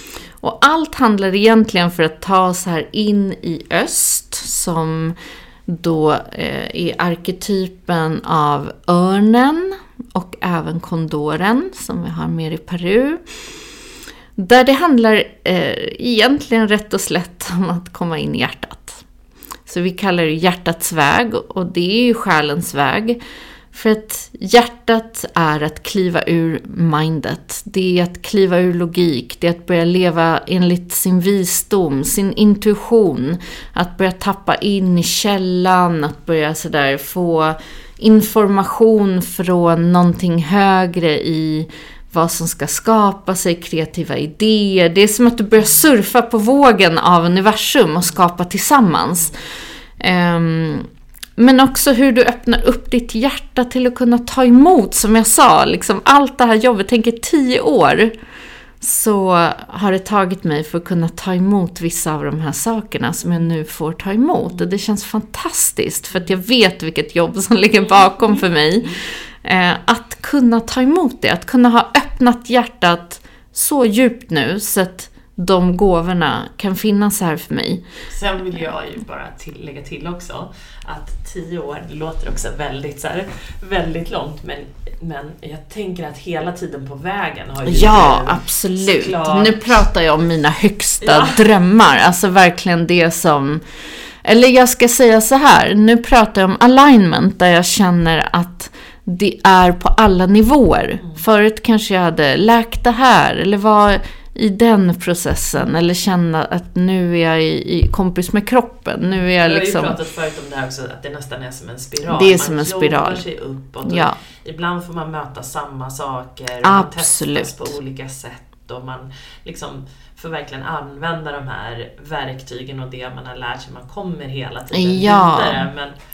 Och allt handlar egentligen för att ta oss här in i öst som då eh, är arketypen av örnen och även kondoren som vi har mer i Peru. Där det handlar eh, egentligen rätt och slätt om att komma in i hjärtat. Så vi kallar det hjärtats väg och det är ju själens väg. För att hjärtat är att kliva ur mindet. Det är att kliva ur logik. Det är att börja leva enligt sin visdom, sin intuition. Att börja tappa in i källan, att börja sådär få information från någonting högre i vad som ska skapa sig, kreativa idéer. Det är som att du börjar surfa på vågen av universum och skapa tillsammans. Um, men också hur du öppnar upp ditt hjärta till att kunna ta emot, som jag sa, liksom allt det här jobbet, Tänk er tio år, så har det tagit mig för att kunna ta emot vissa av de här sakerna som jag nu får ta emot. Och det känns fantastiskt, för att jag vet vilket jobb som ligger bakom för mig. Eh, att kunna ta emot det, att kunna ha öppnat hjärtat så djupt nu så att de gåvorna kan finnas här för mig. Sen vill jag ju bara till, lägga till också att tio år, det låter också väldigt, så här, väldigt långt, men, men jag tänker att hela tiden på vägen har ju Ja, absolut. Såklart... Nu pratar jag om mina högsta ja. drömmar, alltså verkligen det som eller jag ska säga så här, nu pratar jag om alignment där jag känner att det är på alla nivåer. Mm. Förut kanske jag hade läkt det här eller var i den processen eller känna att nu är jag i, i kompis med kroppen. Nu är jag liksom... Vi har ju liksom- pratat förut om det här också, att det nästan är som en spiral. Det är som en spiral. Man sig uppåt. Ja. Ibland får man möta samma saker. Absolut. Man testas på olika sätt och man liksom får verkligen använda de här verktygen och det man har lärt sig. Man kommer hela tiden ja. vidare. Men...